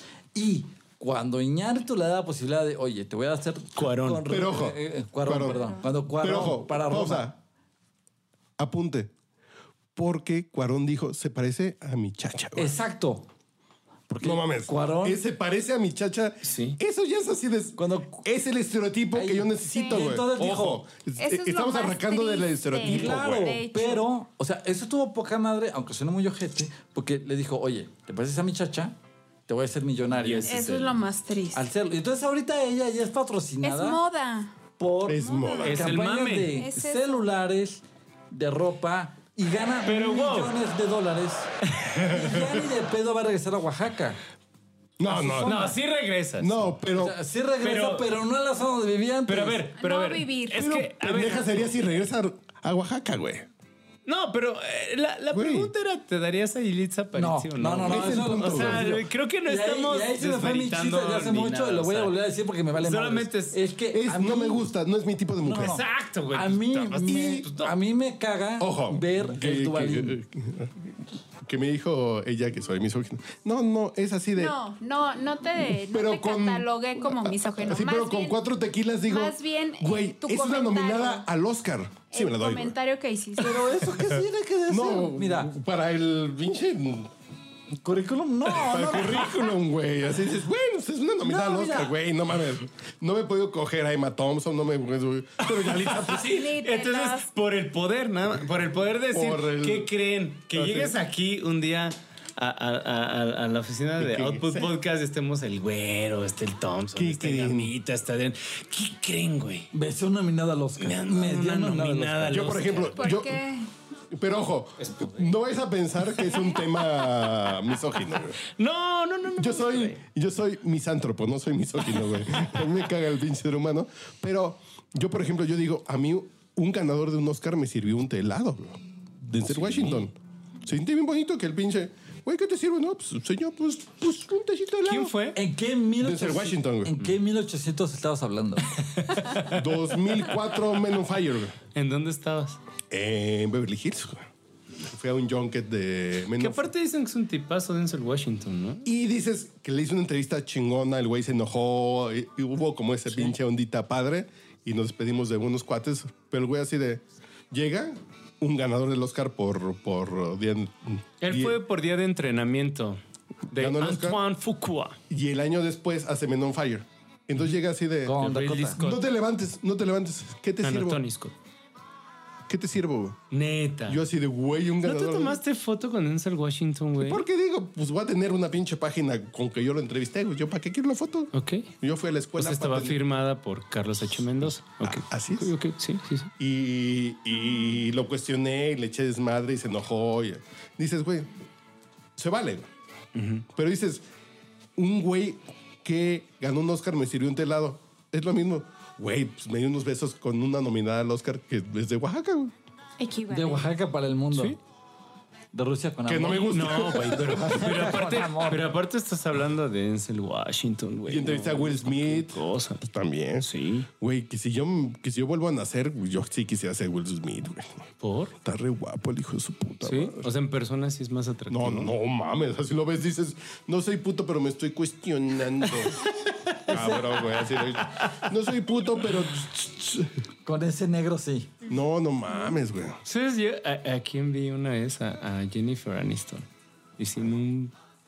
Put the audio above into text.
Y cuando Iñárritu le da la posibilidad de, oye, te voy a hacer... Cuarón. con- Pero ojo, eh, eh, Cuarón, Cuarón. perdón. Cuando Cuarón Pero ojo, para Roma. pausa. Apunte. Porque Cuarón dijo, se parece a mi chacha. güey". Exacto. Porque no mames. Cuarón... Eh, Se parece a mi chacha. Sí. Eso ya es así de... Cuando- Es el estereotipo Ahí. que yo necesito, Sí. güey. Entonces dijo, Ojo. es- Eso es lo estamos más arrancando del triste. estereotipo, Claro, güey. De hecho. pero, o sea, eso tuvo poca madre, aunque suene muy ojete, porque le dijo, oye, ¿te pareces a mi chacha? Te voy a hacer millonario. Yes. Ese es Eso es el- lo más triste. Pues, este, Al serlo. Y entonces ahorita ella ya es Es patrocinada moda. por Es moda. Es el campañas mame. de Es eso. celulares, de ropa, y gana Pero, wow. millones de dólares. y ya ni de pedo va a regresar a Oaxaca. No, no, no. No, sí regresas. No, pero... O sea, sí regresa, pero, Pero- no a la zona donde vivía antes. Pero a ver, pero No a ver. vivir. Es pero que, a ver, pendeja sería si regresa a Oaxaca, güey. No, pero eh, la, la Güey. pregunta era, ¿te darías a Yelitza No, Aparicio o no, no, no, Ese es el eso- punto, o sea, güey. creo que no y ahí- estamos y ahí se me fue mi chiste desmeritando de hace ni mucho nada, y lo voy o a sea, volver a decir porque me vale solamente madres. es- que Es, a no mí- me gusta, no es mi tipo de mujer. no. Exacto, güey. A mí, Estabas- me, pues, no. a mí me caga Ojo. ver que, el dualismo. que, que me dijo ella que soy misógino. No, no, es así de. No, no, no te, no Eh, Pero te con- catalogué como misógeno. así, Más pero con bien, cuatro tequilas digo. más bien, eh, Güey, tu es una comentario. nominada al Oscar. Sí, me la el doy. güey. comentario que hiciste. Pero eso qué tiene que decir. No, Mira, Para el pinche. currículum no, Para Ah, no. el currículum, güey. Así dices, bueno, es una nominada No, al Oscar, mira. güey. No mames. No me he podido coger a Emma Thompson, no me. Pero Yalitza, Ah, pues sí. Ni te das- Entonces, por el poder, nada más, por el poder de decir, Por el- ¿qué creen? Que Así llegues es. aquí un día a, a- a- a- a la oficina de ¿Qué? Output Podcast, estemos el güero, esté el Thompson, ¿Qué esté creen? Gamita, está Adrián. ¿Qué creen, güey? Me dio nominada al Oscar. Me han dado una nominada al Yo, por Oscar. ejemplo, ¿Por yo. qué? Pero ojo, no es a pensar que es un tema misógino, güey. No, no, no, no. Yo soy, güey. yo soy misántropo, no soy misógino, güey. A mí me caga el pinche ser humano. Pero yo, por ejemplo, yo digo, a mí un ganador de un Oscar me sirvió un telado, bro. Denzel Washington. Se siente bien bonito que el pinche, güey, ¿qué te sirve? No, pues, señor, pues, pues un tecito de helado. ¿Quién fue? ¿En qué, Denzel 1800, Washington, güey. ¿En qué 1800 estabas hablando? 2004 Men on Fire, güey. ¿En dónde estabas? Eh, En Beverly Hills, güey. Fui a un junket de Men Que on Fire. aparte dicen que es un tipazo Denzel Washington, ¿no? Y dices que le hizo una entrevista chingona, el güey se enojó, y, y hubo como ese pinche ondita padre, y nos despedimos de unos cuates, pero el güey así de, llega un ganador del Oscar por... por día- Él y, fue por día de entrenamiento de ¿Ganó el Oscar? Antoine Fuqua. y el año después hace Men on Fire. Entonces llega así de... Con De Ridley Dakota. Scott. No te levantes, no te levantes. ¿Qué te Ah, no, sirvo? Tony Scott. ¿Qué te sirvo? güey? Neta. Yo así de, güey, un ¿No ganador... te tomaste foto con Denzel Washington, güey? ¿Por qué digo? Pues voy a tener una pinche página con que yo lo entrevisté, güey. ¿Yo para qué quiero la foto? Ok. Yo fui a la O escuela... sea, estaba para tener- firmada por Carlos H. Mendoza. Ok. Ah, así es. Ok, sí, sí, sí. Y, y lo cuestioné y le eché desmadre y se enojó. y- dices, güey, se vale. güey. Pero dices, un güey que ganó un Oscar me sirvió un telado. Es lo mismo. Güey, pues me dio unos besos con una nominada al Oscar que es de Oaxaca, güey. Equivalente. De Oaxaca para el mundo. Sí. De Rusia con Que no me amor. gusta. No, güey, pero, pero aparte, Con amor. pero aparte estás hablando de Denzel Washington, güey. y entrevisté a Will Smith. Cosa. Pues también. Sí. Güey, que si yo, que si yo vuelvo a nacer, güey, yo sí quisiera ser Will Smith, güey. ¿Por? Está re guapo el hijo de su puta. Sí. madre. O sea, en persona sí es más atractivo. No, no, no mames. Así lo ves, dices, no soy puto, pero me estoy cuestionando. Cabrón, güey. así de- no soy puto, pero. Con ese negro sí. No, no mames, güey. ¿Sabes yo a, a quién vi una vez? A, a Jennifer Aniston. Y sin un...